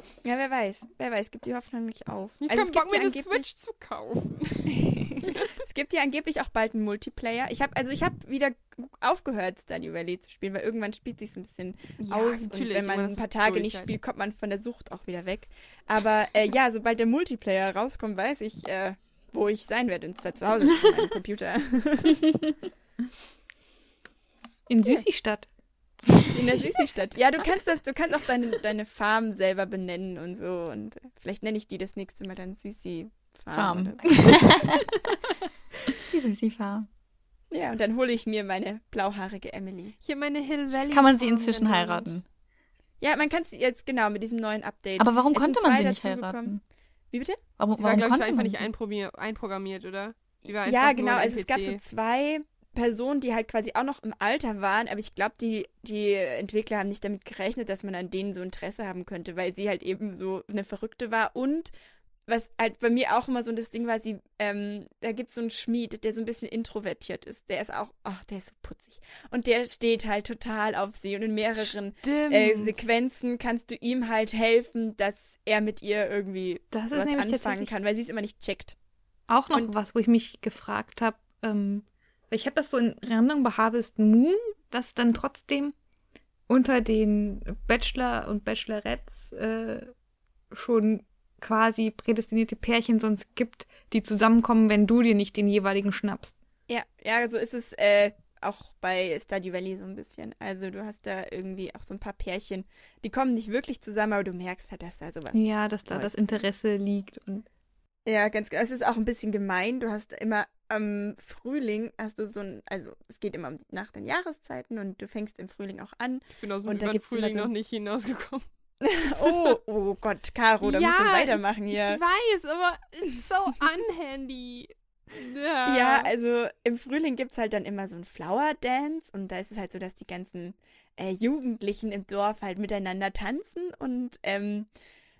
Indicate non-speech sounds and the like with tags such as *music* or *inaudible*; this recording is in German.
Ja, wer weiß. Wer weiß, gibt die Hoffnung nicht auf. Ich Also kann es Bock, gibt mir ja eine angeblich- Switch zu kaufen. *laughs* *laughs* es gibt ja angeblich auch bald einen Multiplayer. Ich habe also ich habe wieder aufgehört Stardew Valley zu spielen, weil irgendwann spielt sich ein bisschen aus und wenn man ein paar Tage durch nicht halt. spielt, kommt man von der Sucht auch wieder weg. Aber äh, ja, sobald der Multiplayer rauskommt, weiß ich, äh, wo ich sein werde und zwar zu Hause mit meinem Computer. *laughs* In Süßi-Stadt. In der Süßi-Stadt. Ja, du kannst das, du kannst auch deine, deine Farm selber benennen und so. Und vielleicht nenne ich die das nächste Mal dann Süßi-Farm. Farm. oder so. *laughs* Die Süßi-Farm. Ja, und dann hole ich mir meine blauhaarige Emily. Hier meine Hill Valley. Kann man sie Farm inzwischen heiraten? Ja, man kann sie jetzt genau mit diesem neuen Update. Aber warum konnte man sie nicht heiraten? Wie bitte? Warum, Sie war, warum glaube ich, konnte einfach man nicht sie? einprobier- einprogrammiert, oder? Sie war Ja, einfach genau. Also es gab so zwei Personen, die halt quasi auch noch im Alter waren, aber ich glaube, die, die Entwickler haben nicht damit gerechnet, dass man an denen so Interesse haben könnte, weil sie halt eben so eine Verrückte war und was halt bei mir auch immer so das Ding war, sie, ähm, da gibt es so einen Schmied, der so ein bisschen introvertiert ist. Der ist auch, ach, der ist so putzig. Und der steht halt total auf sie und in mehreren äh, Sequenzen kannst du ihm halt helfen, dass er mit ihr irgendwie Das ist was anfangen kann, weil sie es immer nicht checkt. auch noch Und- was, wo ich mich gefragt habe. Ähm, ich habe das so in Erinnerung bei Harvest Moon, dass dann trotzdem unter den Bachelor und Bachelorettes äh, schon quasi prädestinierte Pärchen sonst gibt, die zusammenkommen, wenn du dir nicht den jeweiligen schnappst. Ja, ja, so ist es äh, auch bei Stardew Valley so ein bisschen. Also du hast da irgendwie auch so ein paar Pärchen, die kommen nicht wirklich zusammen, aber du merkst halt, dass da sowas. Ja, dass da Toll. das Interesse liegt. Und Ja, ganz genau. Es ist auch ein bisschen gemein. Du hast immer am Frühling hast du so ein, also es geht immer um die- nach den Jahreszeiten und du fängst im Frühling auch an. ich bin aus dem und da Frühling so- noch nicht hinausgekommen. *laughs* Oh, oh Gott, Caro, da musst du weitermachen ich, hier. Ich weiß, aber it's so unhandy. Ja. Ja, also im Frühling gibt es halt dann immer so ein Flower Dance und da ist es halt so, dass die ganzen äh, Jugendlichen im Dorf halt miteinander tanzen und ähm,